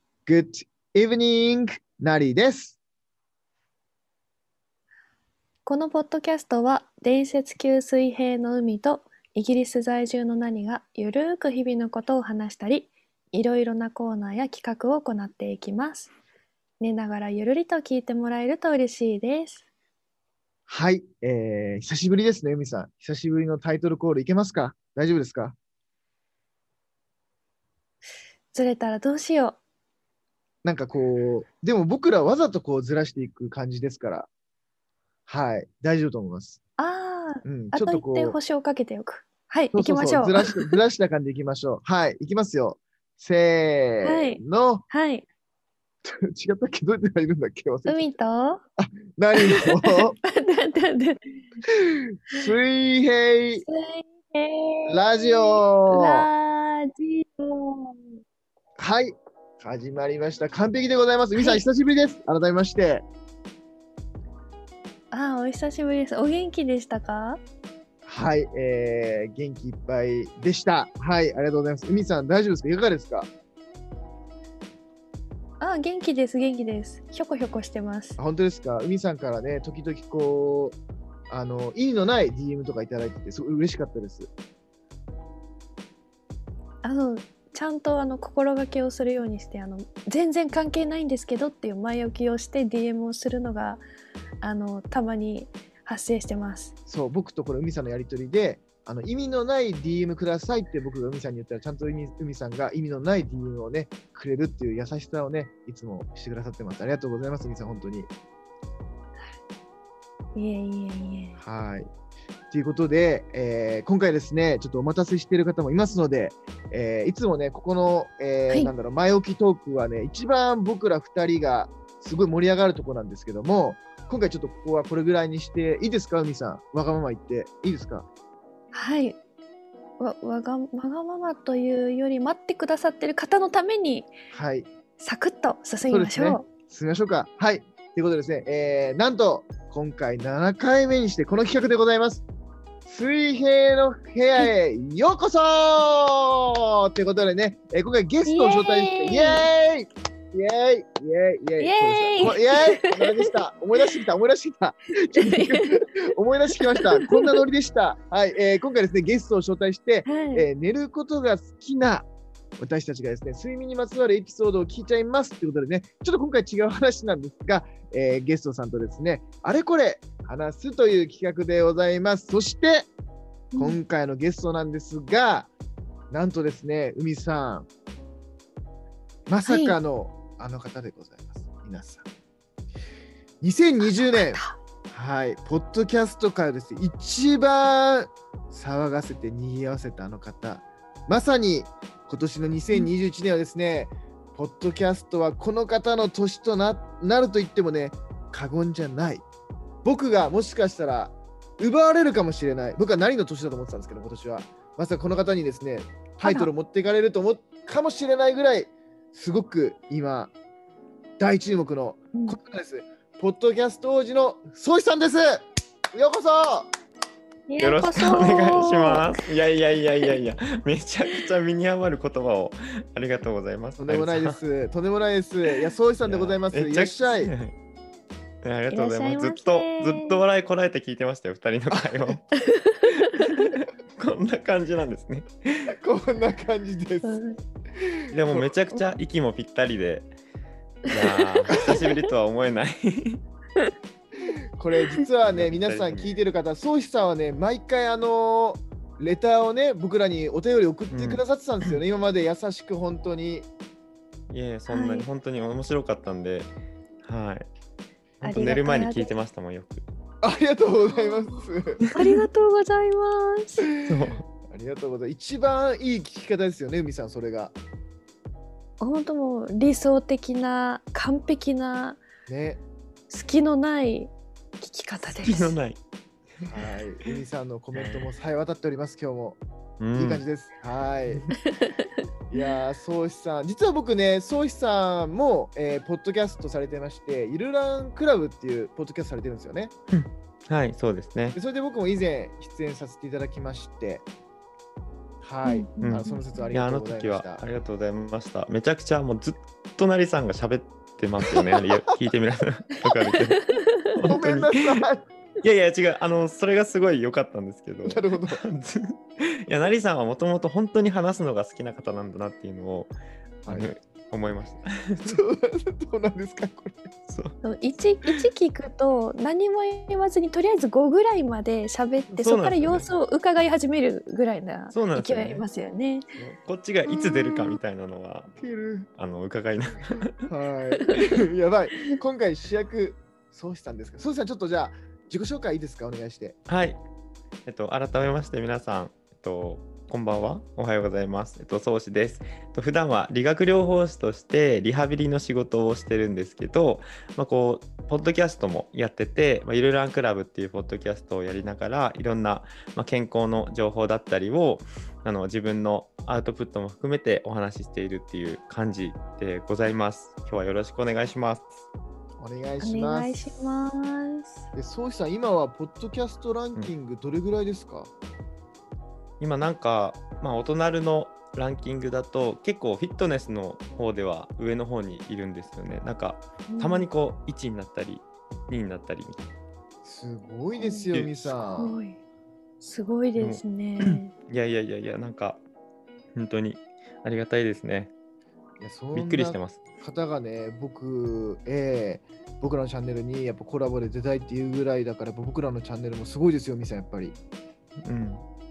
Good evening! なりです。このポッドキャストは伝説級水平の海とイギリス在住の何がゆるーく日々のことを話したり、いろいろなコーナーや企画を行っていきます。寝ながらゆるりと聞いてもらえると嬉しいです。はい、えー、久しぶりですね、海さん。久しぶりのタイトルコールいけますか大丈夫ですかずれたらどうしよなんかこう、でも僕らわざとこうずらしていく感じですから、はい、大丈夫と思います。う。ああ、うん、あちょとっと一こ点う、星をかけておく。はい、そう行きそうましそょうう。ずらしずらした感じでいきましょう。はい、いきますよ。せーの、はい、違ったっけどうやって入るんだっけ忘れ海 と、何の水水平平ラジオラジオ。はい、始まりました。完璧でございます。海さん、はい久しぶりです。改めまして。ああ、お久しぶりです。お元気でしたかはい、えー、元気いっぱいでした。はい、ありがとうございます。海さん、大丈夫ですかいかがですかああ、元気です、元気です。ひょこひょこしてますあ。本当ですか海さんからね、時々こう、あの、意味のない DM とかいただいてて、すごい嬉しかったです。あの、ちゃんとあの心がけをするようにして、あの、全然関係ないんですけどっていう前置きをして DM をするのが、あの、たまに発生してます。そう、僕とこれ、海さんのやりとりで、あの意味のない DM くださいって僕が海さんに言ったら、ちゃんと海海さんが意味のない DM をね、くれるっていう優しさをね、いつもしてくださってます。ありがとうございます、海さん、本当に。いえいえいえ。はい。ということで、えー今回ですね、ちょっとお待たせしている方もいますので、えーいつもね、ここの、えーはいなんだろう、前置きトークはね、一番僕ら2人がすごい盛り上がるとこなんですけども、今回ちょっとここはこれぐらいにして、いいですか、海さん、わがまま言って、いいですか。はい。わ、わが、わがままというより待ってくださってる方のために、はい、サクッと進みましょう。そう進みましょうか。はい。ということでですね、えーなんと、今回7回目にして、この企画でございます。水平の部屋へようこそということでね、えー今回ゲストを招待して、イイエエーイイエーイイエーイイイエーイエーイそうですねこイエーイこれでした。思い出してきた、思い出してき た。思い出してきました。こんなノリでした。はい、えー今回ですね、ゲストを招待して、 はい。えー寝ることが好きな私たちがですね、睡眠にまつわるエピソードを聞いちゃいますということでね、ちょっと今回違う話なんですが、えーゲストさんとですね、あれこれ話すという企画でございます。そして、今回のゲストなんですが、なんとですね、海さん、まさかのあの方でございます。皆さん。2020年、はい、ポッドキャスト界をですね、一番騒がせて賑わせたあの方、まさに今年の2021年はですね、ポッドキャストはこの方の年とななると言ってもね、過言じゃない。僕がもしかしたら奪われるかもしれない。僕は何の年だと思ってたんですけど、今年は。まさかこの方にですね、タイトルを持っていかれると思うかもしれないぐらい、すごく今、大注目のうんこの方です。ポッドキャスト王子の宗志さんです。ようこそよろしくお願いします。いやいやいやいやいや、めちゃくちゃ身に余る言葉をありがとうございます。とんでもないでありす。とんでもないです。いや、宗志さんでございます。やめいちらゃっくしちゃゃい。 やありがとうございます。いずらっっしゃいまとせずっと笑いこらえて聞いてましたよ、二人の会 話を。 こんな感じなんですね。こんな感じです。うんでもめちゃくちゃ息もぴったりで、いやー久しぶりとは思えない。 これ実はね、ぴった皆りさん聞いてる方、宗志さんはね、毎回あのーレターをね、僕らにお便り送ってくださってたんですよね。今まで優しく本当に。いえ、そんなはいに本当に面白かったんで、はい。ありがたい本当寝る前に聞いてましたもんよ く。ありがとうござい ます。ありがとうございます。そうありがとうございます。一番いい聞き方ですよね、海さん、それが。本当もう理想的な完璧なね。隙のない聞き方です。隙のない。はい。海さんのコメントもさえ渡っております、今日も。うんいい感じです。 はい。いやー、宗志さん、実は僕ね、宗志さんも、えーポッドキャストされてまして、ゆるランクラブっていうポッドキャストされてるんですよね。はい、そうですねで。それで僕も以前出演させていただきまして、はい、うんうんあその説はあいりやがあとうごのざい時ましはたあ。りがとうございました。めちゃくちゃもうずっとなりさんが喋ってま すよね。いや聞いてみられたら分かるけど。ごめんなさい。ないやいや違うあのそれがすごい良かったんですけど。 るほど。ずいやなりさんはもともと本当に話すのが好きな方なんだなっていうのを、あのはい思いました。そうどうなんですかこれ。そうそう一一聞くと何も言わずにとりあえず5ぐらいまで喋ってそそうこなんかでらすよ様ね子を伺い始めるぐらいなそうなんです勢いよねありますよね。こっちがいつ出るかみたいなのはてる。あの伺いながらはい。 やばい。今回主役宗師さんですか。宗師さんちょっとじゃあ自己紹介いいですかお願いして。はい。えっと、改めまして皆さん、えっと、こんばんは。おはようございます。えっと、宗師です。えっと、普段は理学療法士としてリハビリの仕事をしてるんですけど、まあ、こう、ポッドキャストもやってて、まあ、ゆるランクラブっていうポッドキャストをやりながら、いろんな、まあ、健康の情報だったりを、あの自分のアウトプットも含めてお話ししているっていう感じでございます。今日はよろしくお願いします。お願いしおます。願いします。で宗師さん今はポッドキャストランキングどれぐらいですか。今なんか、まあ、お隣のランキングだと結構フィットネスの方では上の方にいるんですよねなんかたまにこう1になったり2になったりみたいなすごいですようんみさすん。ごいすごいですね。いやいやいやいやなんか本当にありがたいですねいやそんなびっくりしてます方がね僕えー僕らのチャンネルにやっぱコラボで出たいっていうぐらいだからやっぱ僕らのチャンネルもすごいですよみさんやっぱり。うん